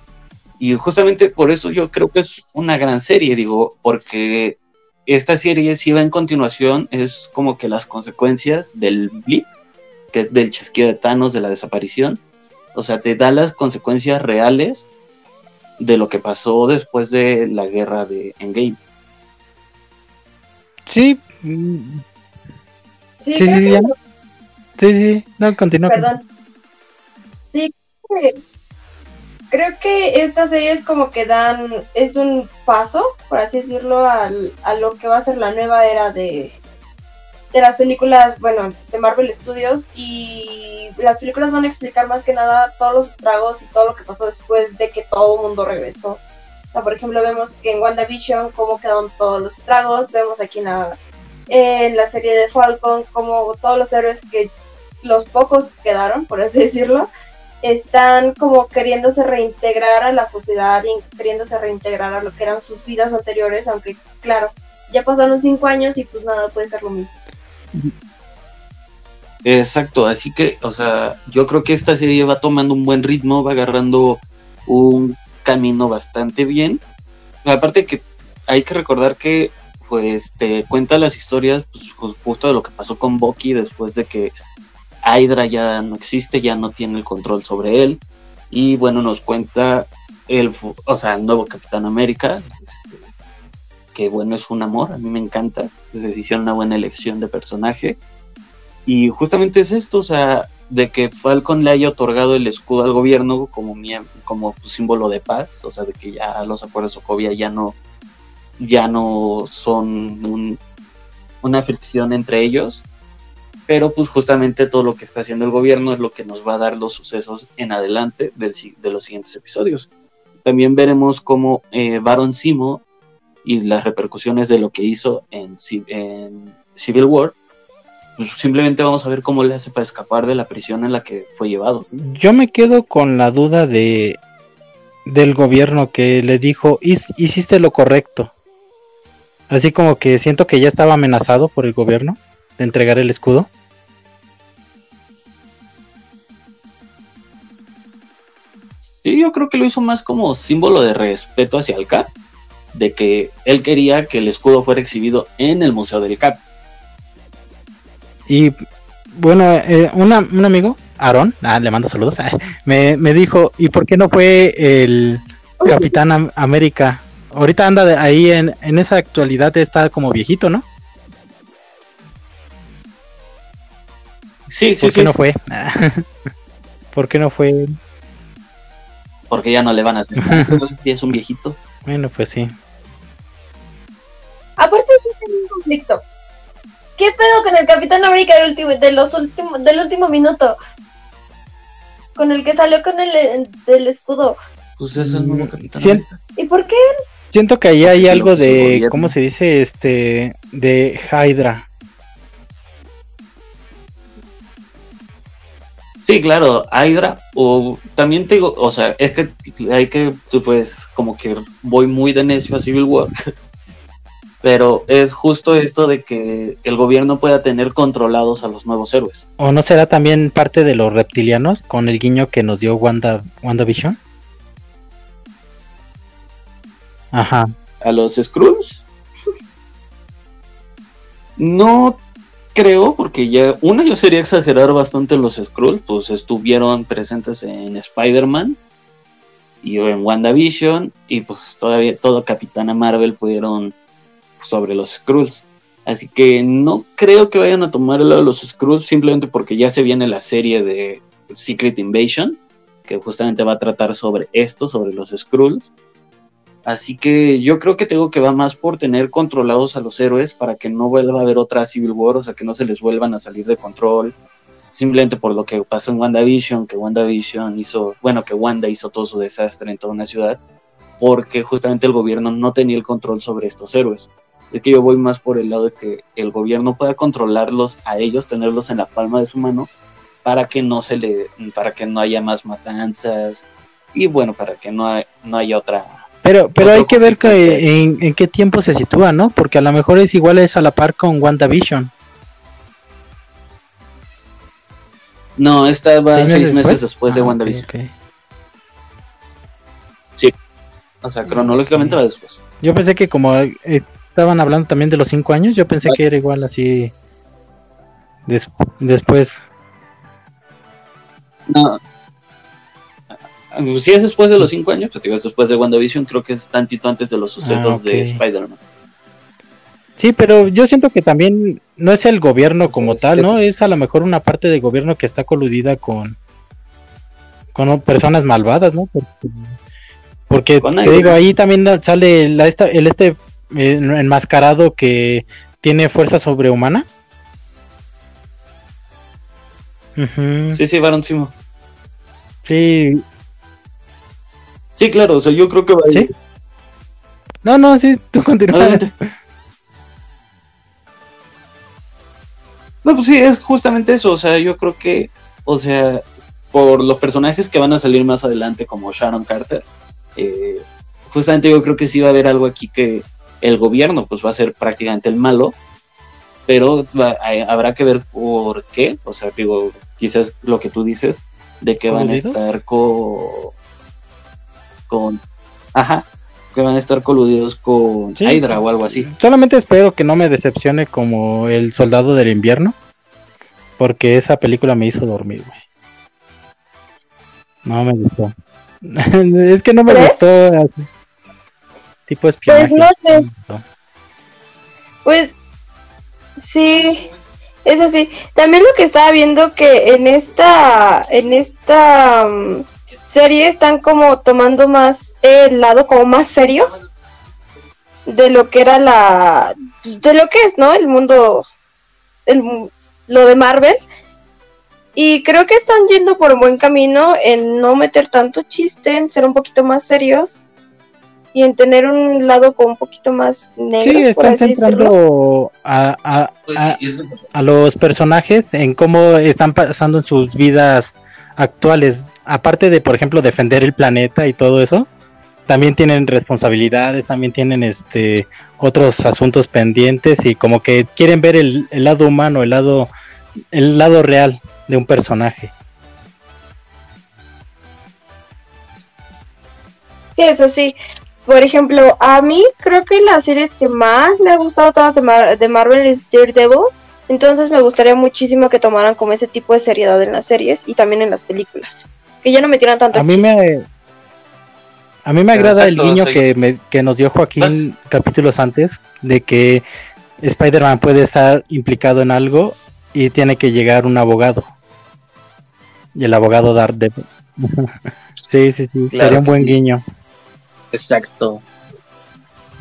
Y justamente por eso yo creo que es una gran serie, digo, porque esta serie si va en continuación, es como que las consecuencias del blip, que es del chasquido de Thanos, de la desaparición. O sea, te da las consecuencias reales de lo que pasó después de la guerra de Endgame. Sí. Sí, sí, sí, sí, sí, no, continúa. Perdón. Sí, creo que esta serie es como que dan, es un paso, por así decirlo, a lo que va a ser la nueva era de, de las películas, bueno, de Marvel Studios y las películas van a explicar más que nada todos los estragos y todo lo que pasó después de que todo el mundo regresó. O sea, por ejemplo, vemos que en WandaVision cómo quedaron todos los estragos, vemos aquí en la, en la serie de Falcon como todos los héroes que los pocos quedaron, por así decirlo, están como queriéndose reintegrar a la sociedad y queriéndose reintegrar a lo que eran sus vidas anteriores, aunque claro, ya pasaron cinco años y pues nada puede ser lo mismo. Exacto, así que, o sea, yo creo que esta serie va tomando un buen ritmo, va agarrando un camino bastante bien. Aparte que hay que recordar que pues te cuenta las historias pues, justo de lo que pasó con Bucky después de que Hydra ya no existe, ya no tiene el control sobre él. Y bueno, nos cuenta el, o sea, el nuevo Capitán América, este, bueno, es un amor, a mí me encanta, hicieron una buena elección de personaje. Y justamente es esto, o sea, de que Falcon le haya otorgado el escudo al gobierno como, como símbolo de paz, o sea, de que ya los acuerdos de Sokovia ya no, ya no son una fricción entre ellos, pero pues justamente todo lo que está haciendo el gobierno es lo que nos va a dar los sucesos en adelante de los siguientes episodios. También veremos cómo eh, Baron Simo y las repercusiones de lo que hizo en, Civil War, pues simplemente vamos a ver cómo le hace para escapar de la prisión en la que fue llevado. Yo me quedo con la duda de del gobierno que le dijo, hiciste lo correcto. Así como que siento que ya estaba amenazado por el gobierno de entregar el escudo. Sí, yo creo que lo hizo más como símbolo de respeto hacia el Cap de que él quería que el escudo fuera exhibido en el Museo del Cap. Y bueno, eh, un amigo, Aaron, ah, le mando saludos, me, dijo, ¿y por qué no fue el Capitán América? Ahorita anda ahí en, en esa actualidad, está como viejito, ¿no? Sí, sí, ¿Por qué no fue? ¿Por qué no fue? Porque ya no le van a hacer es un viejito. Bueno, pues sí. Aparte sí tiene un conflicto. ¿Qué pedo con el Capitán América del último, de los últimos, del último minuto? Con el que salió con el del escudo. Pues es el nuevo Capitán América. ¿Y por qué Siento que ahí hay algo de, ¿cómo se dice? Este, de Hydra. Sí, claro, Hydra, o también te digo, o sea, es que hay que, pues, como que voy muy de necio a Civil War, pero es justo esto de que el gobierno pueda tener controlados a los nuevos héroes. ¿O no será también parte de los reptilianos con el guiño que nos dio Wanda, WandaVision? Ajá. ¿A los Skrulls? No creo, porque ya, una, yo sería exagerar bastante los Skrulls, pues estuvieron presentes en Spider-Man y en WandaVision, y pues todavía todo Capitana Marvel fueron sobre los Skrulls. Así que no creo que vayan a tomar el lado de los Skrulls simplemente porque ya se viene la serie de Secret Invasion, que justamente va a tratar sobre esto, sobre los Skrulls. Así que yo creo que tengo que va más por tener controlados a los héroes para que no vuelva a haber otra Civil War, o sea, que no se les vuelvan a salir de control. Simplemente por lo que pasó en WandaVision, que WandaVision hizo, bueno, que Wanda hizo todo su desastre en toda una ciudad, porque justamente el gobierno no tenía el control sobre estos héroes. Es que yo voy más por el lado de que el gobierno pueda controlarlos a ellos, tenerlos en la palma de su mano, para que no se le, para que no haya más matanzas y bueno, para que no, no haya otra pero, pero hay que ver que, en, qué tiempo se sitúa, ¿no? Porque a lo mejor es igual es a la par con WandaVision. No, esta va ¿Seis meses, después, de ah, WandaVision. Sí. O sea, cronológicamente va después. Yo pensé que como estaban hablando también de los cinco años, yo pensé que era igual así después. No, si es después de los cinco años, pues es después de WandaVision, creo que es tantito antes de los sucesos ah, de Spider-Man. Sí, pero yo siento que también no es el gobierno como tal, ¿no? Es a lo mejor una parte del gobierno que está coludida con, con personas malvadas, ¿no? Porque, te digo, ahí también sale el este eh, enmascarado que tiene fuerza sobrehumana. Sí, sí, Baron Simo. Sí, Sí, claro, o sea, yo creo que va a ir. No, no, sí, tú continúa. No, pues sí, es justamente eso, o sea, yo creo que, o sea, por los personajes que van a salir más adelante, como Sharon Carter, eh, justamente yo creo que sí va a haber algo aquí que el gobierno pues va a ser prácticamente el malo, pero habrá que ver por qué, o sea, digo, quizás lo que tú dices, de que van a estar con con. Ajá. Que van a estar coludidos con Hydra o algo así. Solamente espero que no me decepcione como El Soldado del Invierno. Porque esa película me hizo dormir, güey. No me gustó. es que no me gustó. Tipo espionaje. Pues no sé. Pues sí, eso sí. También lo que estaba viendo que en esta, en esta mm, serie están como tomando más el lado como más serio de lo que era la de lo que es, ¿no? El mundo el, lo de Marvel. Y creo que están yendo por un buen camino en no meter tanto chiste, en ser un poquito más serios y en tener un lado como un poquito más negro. Sí, están centrando a, a, pues a, los personajes en cómo están pasando en sus vidas actuales aparte de, por ejemplo, defender el planeta y todo eso, también tienen responsabilidades, también tienen este otros asuntos pendientes y como que quieren ver el, lado humano, el lado, el lado real de un personaje. Sí, eso sí. Por ejemplo, a mí creo que la serie que más me ha gustado todas de, de Marvel es Daredevil. Entonces me gustaría muchísimo que tomaran como ese tipo de seriedad en las series y también en las películas que ya no me tiran tanto. A mí me, a mí me agrada el guiño que, que nos dio Joaquín capítulos antes de que Spider-Man puede estar implicado en algo y tiene que llegar un abogado. Y el abogado dar de... sí, sí, sí, sería un buen guiño. Exacto.